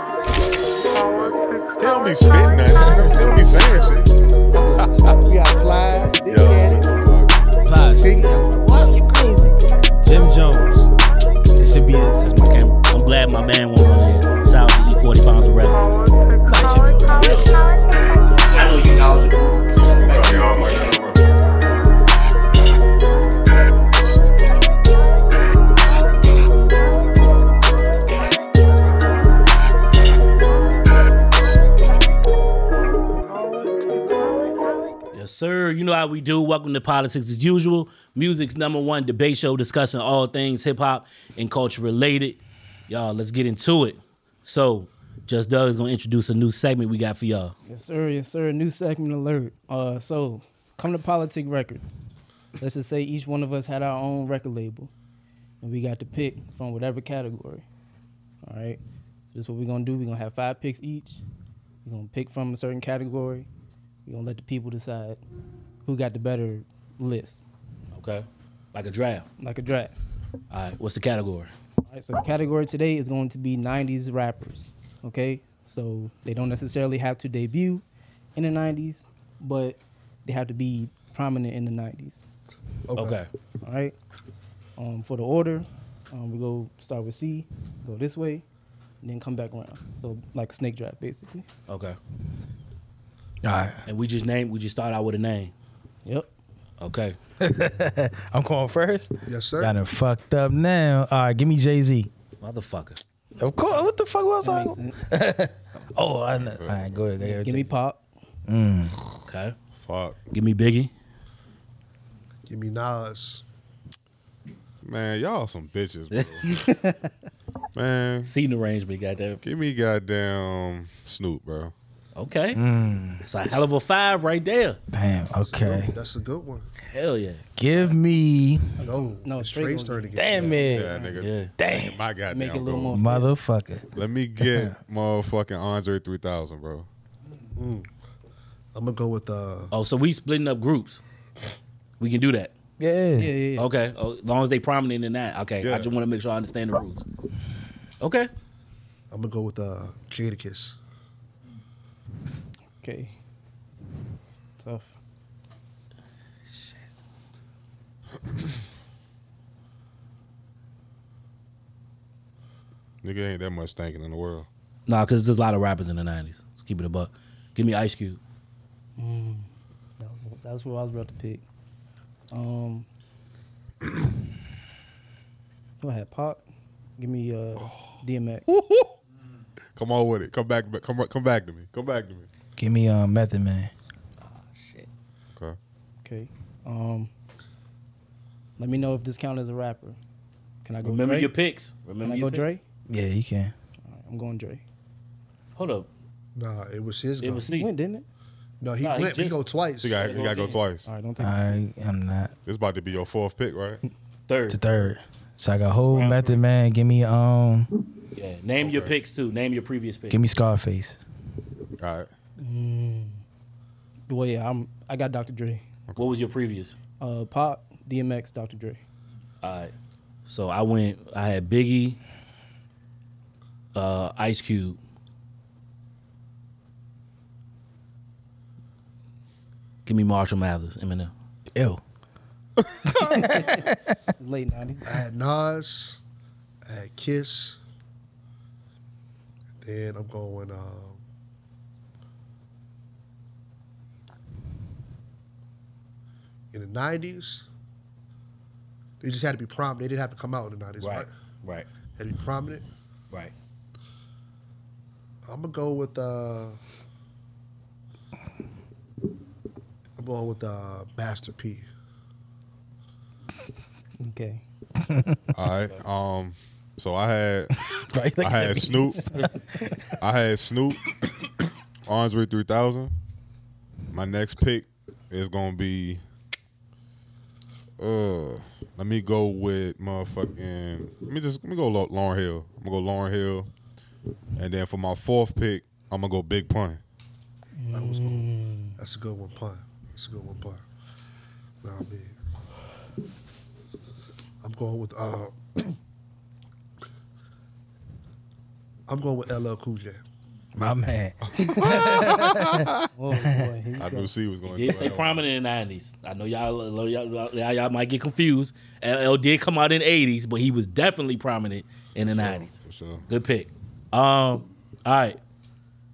don't be spitting nothing. They don't be saying shit. We got flies, big daddy, Plies, piggy. What? You crazy? Jim Jones. It should be that's my camera. I'm glad my man went on there. Shout out to E40 Pounds of Rap. I know you knowledgeable. They all like, "Oh, Yes, sir. You know how we do. Welcome to Politics as Usual, music's number one debate show discussing all things hip hop and culture related. Y'all, let's get into it. So, Just Doug is going to introduce a new segment we got for y'all. Yes, sir. Yes, sir. New segment alert. Uh, so come to Politic Records. Let's just say each one of us had our own record label, and we got to pick from whatever category. All right. This is what we're gonna do. We're gonna have five picks each. We're gonna pick from a certain category. We're gonna let the people decide who got the better list, Okay. Like a draft. like a draft. All right. What's the category? All right, so the category today is going to be 90s rappers. Okay, so they don't necessarily have to debut in the 90s, but they have to be prominent in the 90s. Okay. All right, um, for the order, um, we go start with C, go this way, and then come back around. So, like snake draft, basically. Okay. All right, And we just name, we just start out with a name. Yep. Okay. I'm going first. Yes, Got sir. it fucked up now. All right, give me Jay Z. Motherfucker. Of course. What the fuck was That I? makes sense. Oh, I know. All right, go ahead. They Give me everything. pop. Okay. Fuck. Give me Biggie. Give me Nas. Man, y'all some bitches, bro. Man, Seating arrangement, goddamn. give me goddamn Snoop, bro. Okay. It's a hell of a five right there. Damn. Okay. That's a good one. Hell yeah. Give me. No, No, it's straight Trey's on turn to get. Damn Yeah, it. niggas. Yeah. Damn. My Make it a goddamn little goal. more. Motherfucker. Let me get motherfucking Andre 3000, bro. I'm gonna go with uh. Oh, so we splitting up groups. We can do that. Yeah. Yeah, yeah, yeah. Okay. Oh, as long as they prominent in that. Okay. Yeah. I just want to make sure I understand the rules. Okay. I'm gonna go with uh. Jadakiss. Okay. It's tough. Nigga ain't that much thinking in the world. Nah, because there's a lot of rappers in the 90s. Let's keep it a buck. Give me Ice Cube. That was, that was what I was about to pick. Um, go ahead, Pop. Give me uh, DMX. Come on with it. Come back. Come come back to me. Come back to me. Give me uh, Method Man. Okay. Okay. Um, let me know if this count as a rapper. Can I go? Remember Dre? your picks. Can Remember I your go picks. Dre? Yeah, you can. I'm going Dre. Hold up. Nah, it was his. It go. was He C. went, didn't it? no, he Nah, he went. He, just- go twice. She got you gotta go twice. All right, don't take. All right, I'm not. This about to be your fourth pick, right? The Third. third. So I got whole Method Man. Give me um. Yeah. Name your picks too. Name your previous picks. Give me Scarface. All right. Well, yeah, I'm. I got Dr. Dre. What was your previous? Uh, Pop, DMX, Dr. Dre. All right. So I went. I had Biggie, uh, Ice Cube. Give me Marshall Mathers, Eminem. Ew. Late '90s. I had Nas. I had Kiss. Then I'm going. Um, in the '90s, they just had to be prominent. They didn't have to come out in the '90s, right? Right. Had to be prominent. Right. I'm gonna go with. Uh, I'm going with uh, Master P. Okay. All right. Um. So I had Right. I had Snoop. I had Snoop. Andre 3000. My next pick is gonna be. Uh, let me go with motherfucking. Let me just let me go Lau- Lauren Hill. I'm gonna go Lauren Hill, and then for my fourth pick, I'm gonna go Big Pun. That was good. That's a good one, pun. That's a good one, part. Nah, man. I'm going with uh, I'm going with LL Cool J. My man. Oh boy, here we I go. knew C was going to do Did say that. one. prominent in the 90s. I know y'all, y'all, y'all, y'all, y'all might get confused. LL did come out in the 80s, but he was definitely prominent in the 90s. For sure. Good pick. Um, all right.